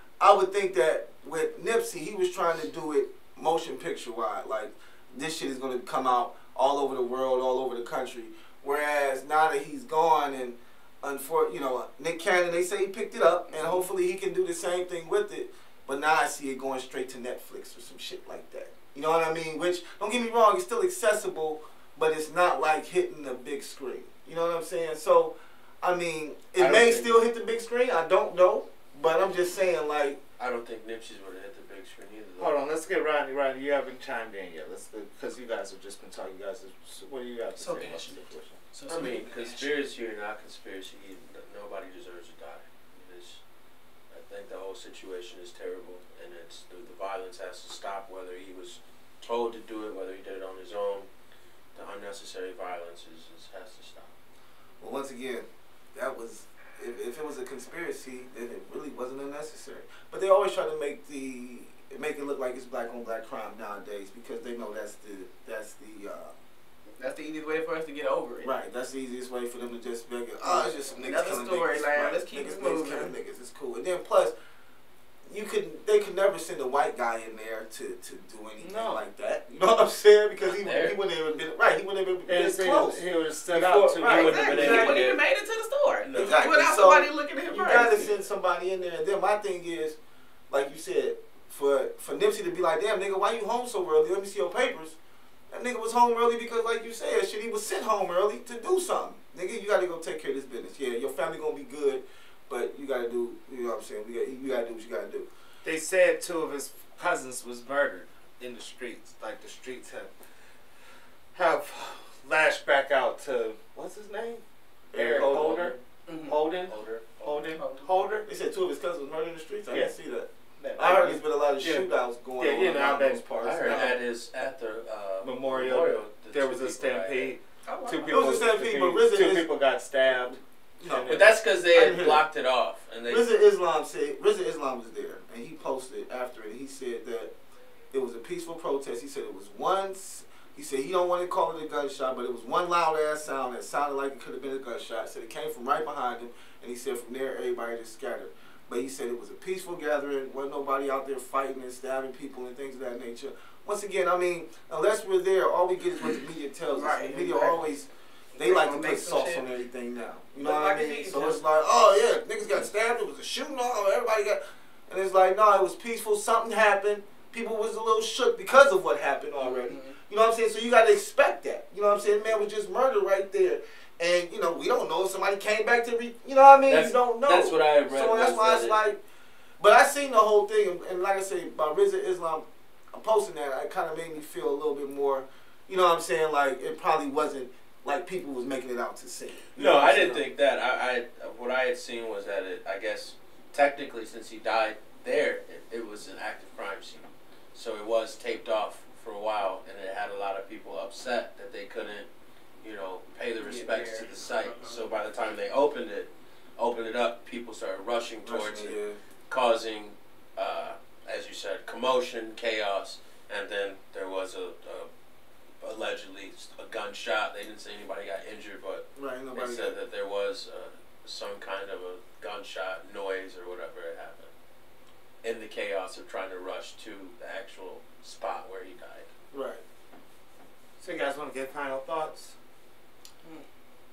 I would think that with Nipsey, he was trying to do it motion picture wide. Like this shit is gonna come out all over the world, all over the country. Whereas now that he's gone and unfor you know Nick Cannon, they say he picked it up, and hopefully he can do the same thing with it. But now I see it going straight to Netflix or some shit like that. You know what I mean? Which don't get me wrong, it's still accessible, but it's not like hitting the big screen. You know what I'm saying? So. I mean, it I may still hit the big screen. I don't know, but I'm just saying, like, I don't think Nipsey's would have hit the big screen either. though. Hold on, let's get Rodney. Rodney, you haven't chimed in yet. Let's because you guys have just been talking. You guys, have, what do you guys So say about the passionate. situation? So, I mean, conspiracy or not conspiracy, nobody deserves to die. It's, I think the whole situation is terrible, and it's the, the violence has to stop. Whether he was told to do it, whether he did it on his own, the unnecessary violence is, is has to well, once again, that was if, if it was a conspiracy, then it really wasn't unnecessary. But they always try to make the make it look like it's black on black crime nowadays because they know that's the that's the uh, that's the easiest way for us to get over it. right. That's the easiest way for them to just make it. Oh, it's just some niggas Another killing story, niggas. man. Right. Let's keep niggas, it niggas killing niggas. It's cool. And then plus. You could, they could never send a white guy in there to, to do anything No. like that. You know what I'm saying? Because he, there. he wouldn't have been right. He wouldn't have been this close. he would have stood Before- out too. right, he wouldn't have Exactly. been He wouldn't to even made it to the store. No. Exactly. Without So, somebody looking at him You first. gotta send somebody in there, and then my thing is, like you said, for for Nipsey to be like, damn nigga, why you home so early? Let me see your papers. That nigga was home early because, like you said, shit, he was sent home early to do something. Nigga, you gotta go take care of this business. Yeah, your family gonna be good, but you gotta do, you know what I'm saying? We got, you gotta do what you gotta do. They said two of his cousins was murdered in the streets. Like the streets have have lashed back out to what's his name? Eric Holder. Mhm. Holden. Older, Holden. Holden. Holder. They said two of his cousins was murdered in the streets. I Yeah. didn't see that. I heard there's been a lot of Yeah. shootouts going Yeah, on you know, I around those parts. I heard now. at at the uh, Memorial. the There was a stampede. Wow. Two It was a stampede, but Rizza two people got stabbed. No, But that's because they had blocked it off, and they Rizza Islam said Rizza Islam was there, and he posted after it. He said that it was a peaceful protest. He said it was once. He said he don't want to call it a gunshot, but it was one loud ass sound that sounded like it could have been a gunshot. Said it came from right behind him, and he said from there everybody just scattered. But he said it was a peaceful gathering. wasn't nobody out there fighting and stabbing people and things of that nature. Once again, I mean, unless we're there, all we get is what the media tells us. Right, The media exactly. always they They like to gonna put sauce shit. on everything now. You know what I mean? So it's like, oh yeah, niggas got stabbed. It was a shooting. Oh, everybody got. And it's like, no, it was peaceful. Something happened. People was a little shook because of what happened already. Mhm. You know what I'm saying? So you got to expect that. You know what I'm saying? Man was just murdered right there. And, you know, we don't know if somebody came back to, re- you know what I mean? That's- you don't know. that's what I read So that's was why it's like, but I seen the whole thing. And, and like I say, by Rizza Islam, I'm posting that. It kind of made me feel a little bit more, you know what I'm saying? Like, it probably wasn't like people was making it out to know No, I'm didn't think that. I, I what I had seen was that it. I guess technically, since he died there, it, it was an active crime scene, so it was taped off for a while, and it had a lot of people upset that they couldn't, you know, pay the respects to the site. So by the time they opened it, opened it up, people started rushing towards Rushing, it, yeah. causing uh, as you said, commotion, chaos, and then there was a, a allegedly a gunshot. They didn't say anybody got injured, but Right, they nobody. said that there was uh, some kind of a gunshot noise or whatever had happened in the chaos of trying to rush to the actual spot where he died. Right. So you guys want to get final thoughts?